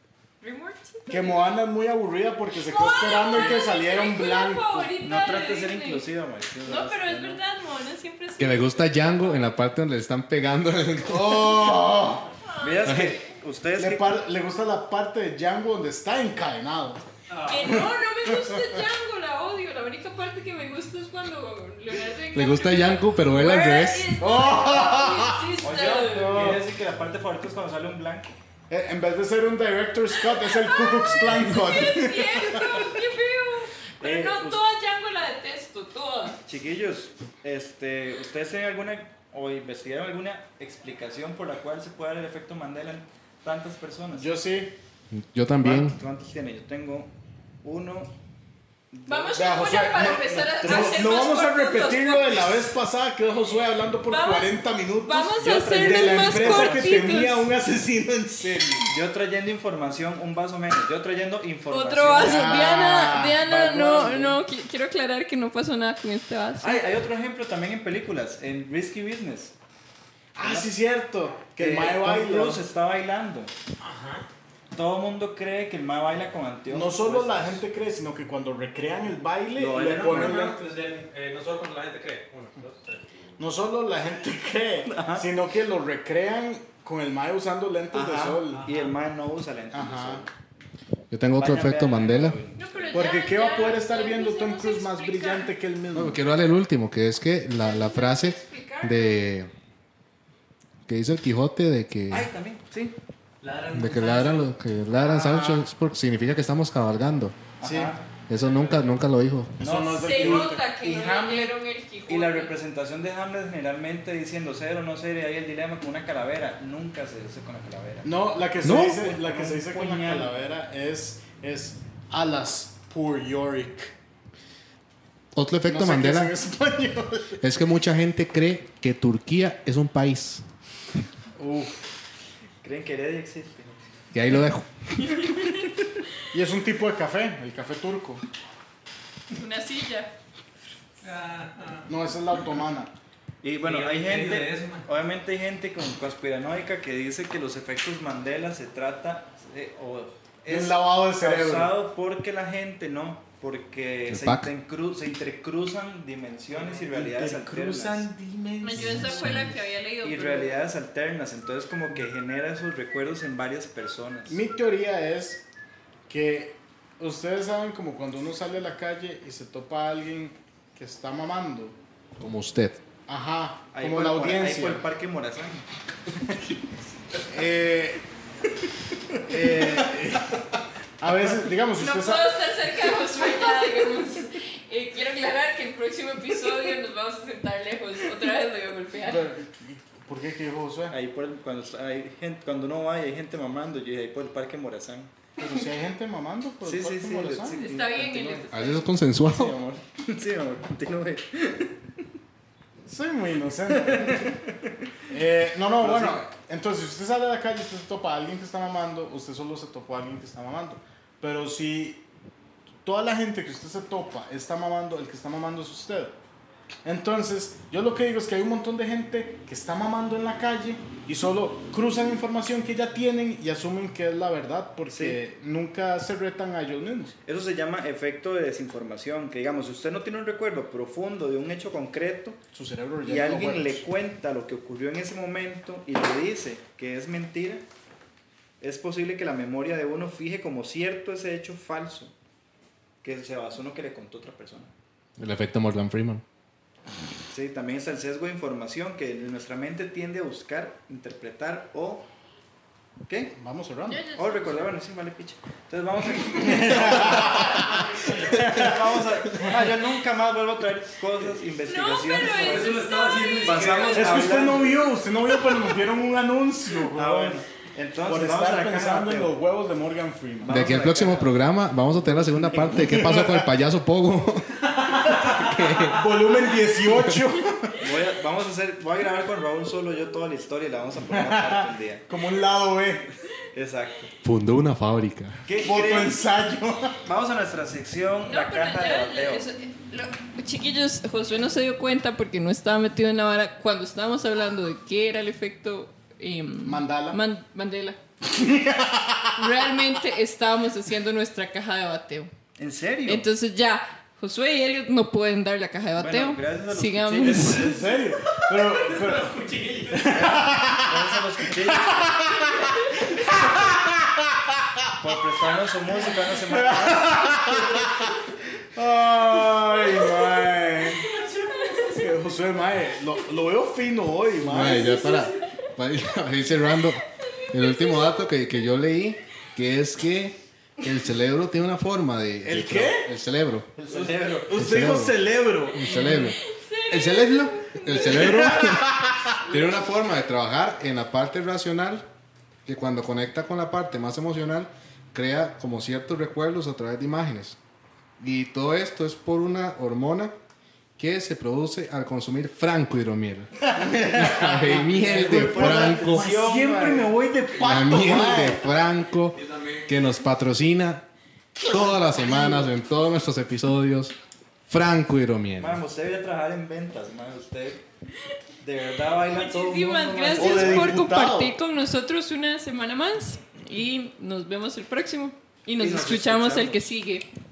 ¿Dreamworks? Que Moana es muy aburrida porque se quedó esperando que saliera un blanco. No trate de ser inclusiva, Maricruz. No, pero es verdad, Mona siempre es. Que le gusta Django en la parte donde le están pegando. Oh, Veas que ustedes le, que par- le gusta la parte de Django donde está encadenado. Que no, no me gusta Django, la odio. La única parte que me gusta es cuando Leonardo Le gusta DiCaprio- Django, pero él al revés. Oh. Oye, quiere decir que la parte favorita es cuando sale un blanco. Eh, En vez de ser un director Scott, es el Ku Klux Klan Cut. Es cierto, qué feo. Pero Eh, no, us- toda Django la detesto, toda. Chiquillos, este, ¿ustedes tienen alguna o investigaron alguna explicación por la cual se puede dar el efecto Mandela en tantas personas? Yo sí. Yo también. ¿Cuántos, cuántos tiene? Yo tengo uno. Vamos Vea, a José, una para no, empezar a No, hacer no más vamos a cortos los repetir lo de la podcasts. vez pasada que Josué hablando por Vamos- 40 minutos. vamos a de la hacerlos más empresa que cortitos. tenía un asesino en serie. Yo trayendo información, un vaso menos. Yo trayendo información. Otro vaso. Ah, Diana, Diana, bad no, boy. no, qui- quiero aclarar que no pasó nada con este vaso. Ay, hay otro ejemplo también en películas, en Risky Business. Ah, sí, cierto. Que el Eh, mae Tom baila. Cruise está bailando. Todo el mundo cree que el mae baila con anteojos. pues. No solo puestos. la gente cree, sino que cuando recrean el baile, Lo le bailan ponen. pues, eh, No solo cuando la gente cree. Uno, dos, tres. No solo la gente cree, sino que lo recrean con el mae usando lentes de Ajá, sol. Y el mae no usa lentes de Ajá. sol. Yo tengo otro Vayan a efecto ver, Mandela. No, pero Porque ya, ¿qué va ya, a poder ya estar viendo Tom empecemos a Cruise más explicar. brillante que él mismo? No, quiero darle el último, que es que la, la frase de... Que dice el Quijote de que... Ay, también, sí. Ladran. De que ladran, los- que ladran Sancho es porque significa que estamos cabalgando. Ajá. Sí. Eso nunca, nunca lo dijo. Eso no es de Se aquí. nota que Y no Hamlet- leyeron el Quijote. Y la representación de Hamlet generalmente diciendo cero, no cero, y ahí el dilema con una calavera. Nunca se dice con la calavera. No, la que se ¿No? dice, la que se dice con la Puñal. calavera es, es alas por Yorick. Otro No efecto sé qué es Mandela en español. es que mucha gente cree que Turquía es un país. Uf. ¿Creen que Heredia existe? Y ahí lo dejo. Y es un tipo de café, el café turco. Una silla. No, esa es la otomana. Y bueno, Sí, hay en medio de gente, eso, man. obviamente hay gente con conspiranoica que dice que los efectos Mandela se trata eh, o Es un lavado de cerebro. causado porque la gente no, porque El se, pack. intercru- se intercruzan dimensiones y realidades alternas. Cruzan Ma, Yo esa fue la que había leído. Y pero- realidades alternas, entonces como que genera esos recuerdos en varias personas. Mi teoría es que ustedes saben como cuando uno sale a la calle y se topa a alguien que está mamando. Como usted. Ajá, Ahí como fue la el- Ahí fue audiencia. el Parque Morazán. Eh, eh, a veces, digamos, si No usted puedo sabe... estar cerca de Josué ya, digamos. Eh, quiero aclarar que el próximo episodio nos vamos a sentar lejos. Otra vez lo voy a golpear. Pero, ¿Por qué que dijo Josué? Ahí por el- cuando, hay gente, cuando uno va y hay gente mamando, yo dije ahí por el Parque Morazán. Pero si hay gente mamando, pues Sí, sí, sí. sí, Está bien, este- continúe. él Así es Sí, consensuado. amor. Sí, amor, continúe. Soy muy inocente. Eh, no, no, Pero bueno. sí. Entonces, si usted sale a la calle, usted se topa a alguien que está mamando, usted solo se topó a alguien que está mamando. Pero si toda la gente que usted se topa está mamando, el que está mamando es usted. Entonces, yo lo que digo es que hay un montón de gente que está mamando en la calle y solo cruzan información que ya tienen y asumen que es la verdad porque nunca se retan a ellos mismos. Eso se llama efecto de desinformación, que digamos, si usted no tiene un recuerdo profundo de un hecho concreto Su cerebro ya y no alguien juega. le cuenta lo que ocurrió en ese momento y le dice que es mentira, es posible que la memoria de uno fije como cierto ese hecho falso que se basó en lo que le contó otra persona. El efecto Morgan Freeman. Sí, también está el sesgo de información que nuestra mente tiende a buscar, interpretar o... ¿Qué? Vamos cerrando. Oh, recordaban, sí, vale, picha. Entonces vamos a. vamos a. Ah, yo nunca más vuelvo a traer cosas, No, investigaciones. pero Por eso lo eso estaba estaba haciendo. Pasamos Es que usted hablando. no vio, usted no vio, pero nos dieron un anuncio. Ah, weón. bueno. Por Entonces vamos a la estar caja, pensando en Mateo. los huevos de Morgan Freeman. Vamos De aquí a al la próximo cara. programa vamos a tener la segunda parte de qué pasó con el payaso Pogo. Volumen 18. Voy a- vamos a hacer. Voy a grabar con Raúl solo yo toda la historia y la vamos a poner aparte un día. Como un lado B. Exacto. Fundó una fábrica. ¿Qué Foto creen? ensayo. Vamos a nuestra sección, la No, pero caja ya, de bateo. eso- lo- chiquillos, Josué no se dio cuenta porque no estaba metido en la vara cuando estábamos hablando de qué era el efecto em, Mandala. Man- Mandela. Realmente estábamos haciendo nuestra caja de bateo. ¿En serio? Entonces ya, Josué y Elliot no pueden dar la caja de Bueno, bateo. gracias a los Sigamos. cuchillos. En serio. Pero, pero- Gracias a los cuchillos. Por prestarnos su música una semana. Ay, mae. Eh, Josué, mae. Lo, lo veo fino hoy, mae. Ay, ya para, para ir, para ir cerrando, el último dato que, que yo leí, que es que el cerebro tiene una forma de... de ¿El tra- qué? El cerebro. El cerebro. Usted dijo celebro. El cerebro. El cerebro. El cerebro tiene una forma de trabajar en la parte racional que cuando conecta con la parte más emocional crea como ciertos recuerdos a través de imágenes. Y todo esto es por una hormona que se produce al consumir franco hidromiel. La de miel de franco. Mae, Siempre me voy de La pato, miel de mae. franco que nos patrocina todas las semanas en todos nuestros episodios. Franco hidromiel. Mam, usted debería trabajar en ventas, man. Usted de verdad baila todo. el Muchísimas mundo, O de gracias por diputado. compartir con nosotros una semana más y nos vemos el próximo y nos, Y nos escuchamos el escuchamos. que sigue.